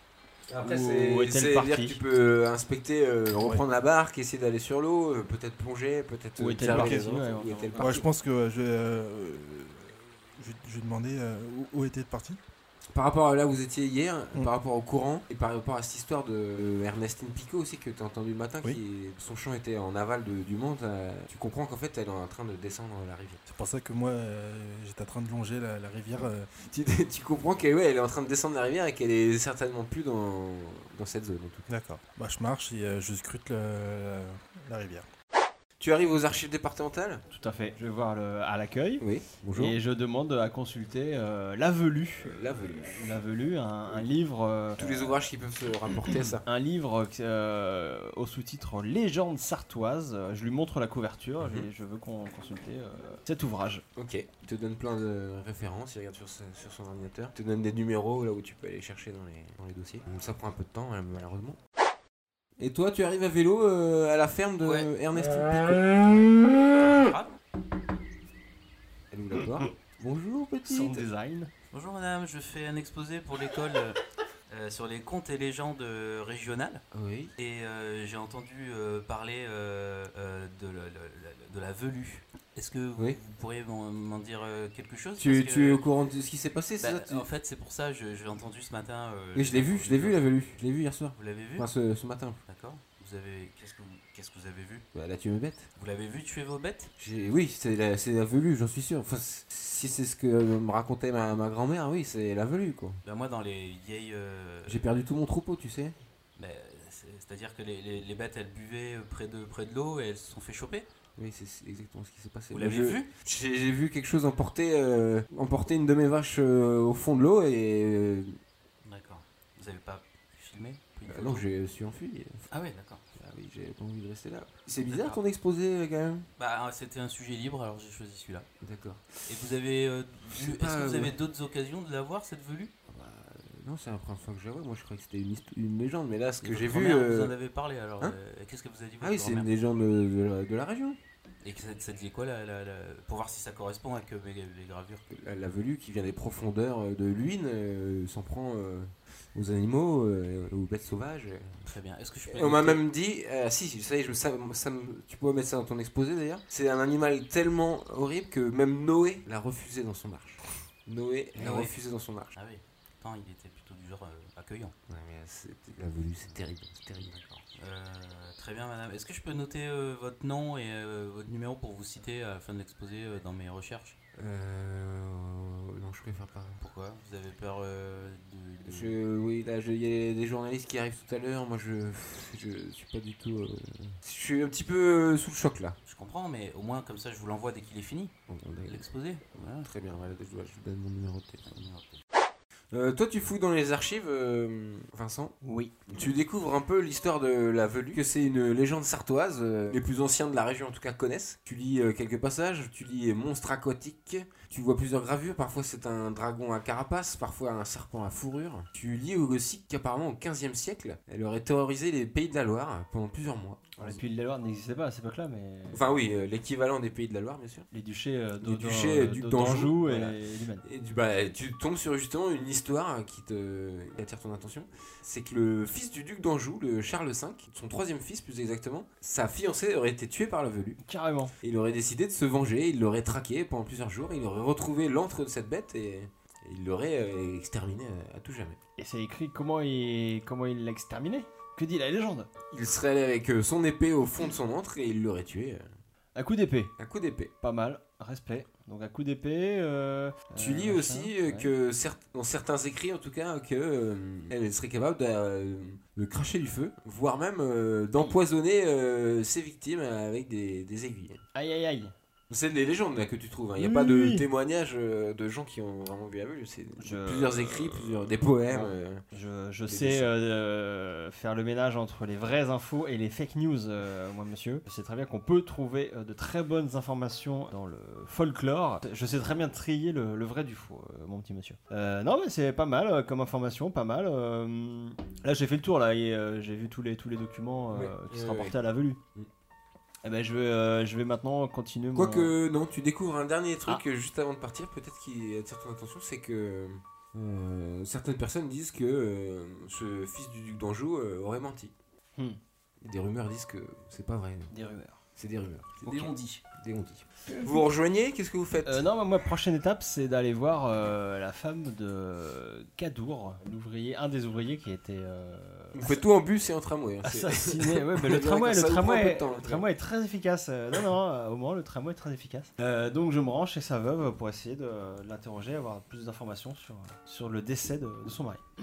Après, Où c'est- est-elle c'est- c'est-à-dire partie que tu peux inspecter, euh, reprendre la barque, essayer d'aller sur l'eau, euh, peut-être plonger, peut-être. Où euh, est-elle observer partie, les autres, ouais, où ouais, est-elle ouais. Ouais, partie. je pense que euh, je vais. euh, je, vais- je vais demander euh, où, où était parti. Par rapport à là où vous étiez hier, Mm. par rapport au courant, et par rapport à cette histoire de euh, Ernestine Picot aussi que tu as entendu le matin, Oui. qui, son champ était en aval de- du monde, euh, tu comprends qu'en fait elle est en train de descendre la rivière. C'est pour ça que moi, euh, j'étais en train de longer la, la rivière. euh, Tu, tu comprends qu'elle ouais, elle est en train de descendre la rivière et qu'elle est certainement plus dans, dans cette zone en tout cas. D'accord. Bah, je marche et euh, je scrute le- la rivière. Tu arrives aux archives départementales Tout à fait. Je vais voir le- à l'accueil. Oui, Et je demande à consulter euh, La Velue. La velue. La Velue, un, un livre. euh, Tous les ouvrages qui peuvent se rapporter à ça. un livre euh, au sous-titre Légende sartoise. Je lui montre la couverture Mhm. et je veux qu'on consulte cet ouvrage. Ok. Il te donne plein de références, il regarde sur, sa- sur son ordinateur. Il te donne des numéros là où tu peux aller chercher dans les, dans les dossiers. Donc ça prend un peu de temps, hein, malheureusement. Et toi, tu arrives à vélo euh, à la ferme de Ouais. Ernest Picot. Ah, Elle ouvre la porte. Bonjour, Son petite. design. Bonjour madame, je fais un exposé pour l'école euh, euh, sur les contes et légendes euh, régionales. Oui. Et euh, j'ai entendu euh, parler euh, euh, de, la, la- la- de la velue. Est-ce que vous, Oui. vous pourriez m'en m'en dire euh, quelque chose Tu, Parce tu es que- au courant de ce qui s'est passé, c'est Bah, ça tu- En fait, c'est pour ça je j'ai entendu ce matin. euh, Oui, je l'ai vu, je l'ai vu la velue. Je l'ai vu hier soir. Vous l'avez vu Enfin, ce, ce matin. D'accord. Vous avez qu'est-ce que vous qu'est-ce que vous avez vu Bah, là, tu me bête. Vous l'avez vu tuer vos bêtes J'ai- Oui, c'est la, c'est la velue, j'en suis sûr. Enfin, c- si c'est ce que me racontait ma, ma grand-mère, oui, c'est la velue, quoi. Ben moi dans les vieilles. euh, J'ai perdu tout mon troupeau, tu sais. ben, c'est- C'est-à-dire que les, les- les bêtes elles buvaient euh, près de près de l'eau et elles se sont fait choper. Oui, c'est c'est exactement ce qui s'est passé. Vous Mais l'avez je- vu J'ai j'ai vu quelque chose emporter, euh, emporter une de mes vaches euh, au fond de l'eau et. euh, D'accord. Vous avez pas filmé pris une bah photo non, je suis enfui. Ah ouais d'accord. Ah oui, j'ai pas envie de rester là. C'est bizarre ton exposé, euh, quand même. Bah ah, c'était un sujet libre alors j'ai choisi celui-là. D'accord. Et vous avez euh, Je vu- sais Est-ce pas, que vous ouais. avez d'autres occasions de la voir cette velue Euh, Non, c'est la première fois que je la vois. Moi, je croyais que c'était une, hist- une légende, mais là, ce que Et j'ai votre vu. grand-mère, euh, Vous en avez parlé alors. hein euh, Qu'est-ce que vous avez dit Ah votre oui, c'est grand-mère une légende euh, de la, de la région. Et que ça, ça dit quoi la, la- la- pour voir si ça correspond avec euh, mes- les gravures La, la velue qui vient des profondeurs euh, de l'huile euh, s'en prend euh, aux animaux, euh, aux bêtes sauvages. Très bien. Est-ce que je peux Et on m'a noter- même dit, euh, si, ça y est, je, ça, ça me- tu pourrais mettre ça dans ton exposé d'ailleurs. C'est un animal tellement horrible que même Noé l'a refusé dans son arche. Noé l'a Noé. refusé dans son arche. Ah oui. Pourtant, il était plutôt du genre euh, accueillant. Ouais, mais c'est- la velue, c'est terrible, c'est terrible. Euh, très bien, madame. Est-ce que je peux noter euh, votre nom et euh, votre numéro pour vous citer euh, afin de l'exposer euh, dans mes recherches Euh, non, je préfère pas. Pourquoi Vous avez peur euh, de. de- Je, oui, là, je- il y a des journalistes qui arrivent tout à l'heure. Moi, je, je suis pas du tout. euh, je suis un petit peu euh, sous le choc là. Je comprends, mais au moins comme ça, je vous l'envoie dès qu'il est fini. L'exposer. Voilà. Très bien, voilà, je, dois- je vous donne mon numéro de téléphone. Numéro de Euh, toi, tu fouilles dans les archives, euh, Vincent. Oui. Tu découvres un peu l'histoire de la velue, que c'est une légende sartoise, euh, les plus anciens de la région en tout cas connaissent. Tu lis euh, quelques passages, tu lis monstre aquatique, tu vois plusieurs gravures, parfois c'est un dragon à carapace, parfois un serpent à fourrure. Tu lis aussi qu'apparemment au 15e siècle, elle aurait terrorisé les pays de la Loire pendant plusieurs mois. Les Puy de la Loire n'existaient pas à cette époque-là, mais. Enfin oui, euh, l'équivalent des pays de la Loire bien sûr. les duchés euh, Les d'O- duchés, d'O- duc d'O- d'Anjou, d'Anjou et voilà. Liban. Et tu, bah, tu tombes sur justement une, histoire qui te qui attire ton attention, c'est que le fils du duc d'Anjou, le Charles V, son troisième fils plus exactement, sa fiancée aurait été tuée par le velu. Carrément. Et il aurait décidé de se venger, il l'aurait traqué pendant plusieurs jours, il aurait retrouvé l'antre de cette bête et et il l'aurait euh, exterminé à- à tout jamais. Et c'est écrit comment il comment il l'a exterminé. Que dit la légende Il serait allé avec euh, son épée au fond de son antre et il l'aurait tué euh, Un coup d'épée. à coup d'épée. Pas mal. Respect. Donc un coup d'épée. euh, Tu euh, lis machin, aussi euh, ouais. que cert- dans certains écrits en tout cas que euh, elle serait capable de, euh, de cracher du feu, voire même euh, d'empoisonner euh, ses victimes avec des, des aiguilles. Aïe aïe aïe. C'est des légendes là, que tu trouves. hein. Il n'y a Oui, pas oui, de oui. témoignages euh, de gens qui ont vraiment vu la vue. C'est Je- plusieurs écrits, plusieurs des poèmes. Bon. euh. Je, je Des sais dessins. euh, faire le ménage entre les vraies infos et les fake news, euh, moi monsieur. Je sais très bien qu'on peut trouver euh, de très bonnes informations dans le folklore. Je sais très bien trier le, le vrai du faux, euh, mon petit monsieur. Euh, non mais c'est pas mal euh, comme information, pas mal. euh, là j'ai fait le tour là et euh, j'ai vu tous les, tous les documents euh, Oui, qui se oui, rapportaient à la velue. Mm. Eh ben je vais, euh, je vais maintenant continuer. mon- Quoique, non, tu découvres un dernier truc Ah. euh, juste avant de partir, peut-être qui attire ton attention, c'est que euh, certaines personnes disent que euh, ce fils du duc d'Anjou euh, aurait menti. Hmm. Et Des rumeurs disent que c'est pas vrai. Des rumeurs. C'est des rumeurs. C'est des on-dit. Des on-dit. Vous vous rejoignez Qu'est-ce que vous faites Euh, non, bah, moi, prochaine étape, c'est d'aller voir euh, la femme de Kadour, l'ouvrier, un des ouvriers qui a été euh, Vous faites tout en bus et en tramway. Ah, hein, c'est- assassiné. Ouais, mais Il y en le a tramway, qui- le ça nous prend un peu tramway, de temps, le tramway est très efficace. Euh, non, non, euh, au moins le tramway est très efficace. Euh, donc, je me rends chez sa veuve pour essayer de, de l'interroger, avoir plus d'informations sur, sur le décès de, de son mari.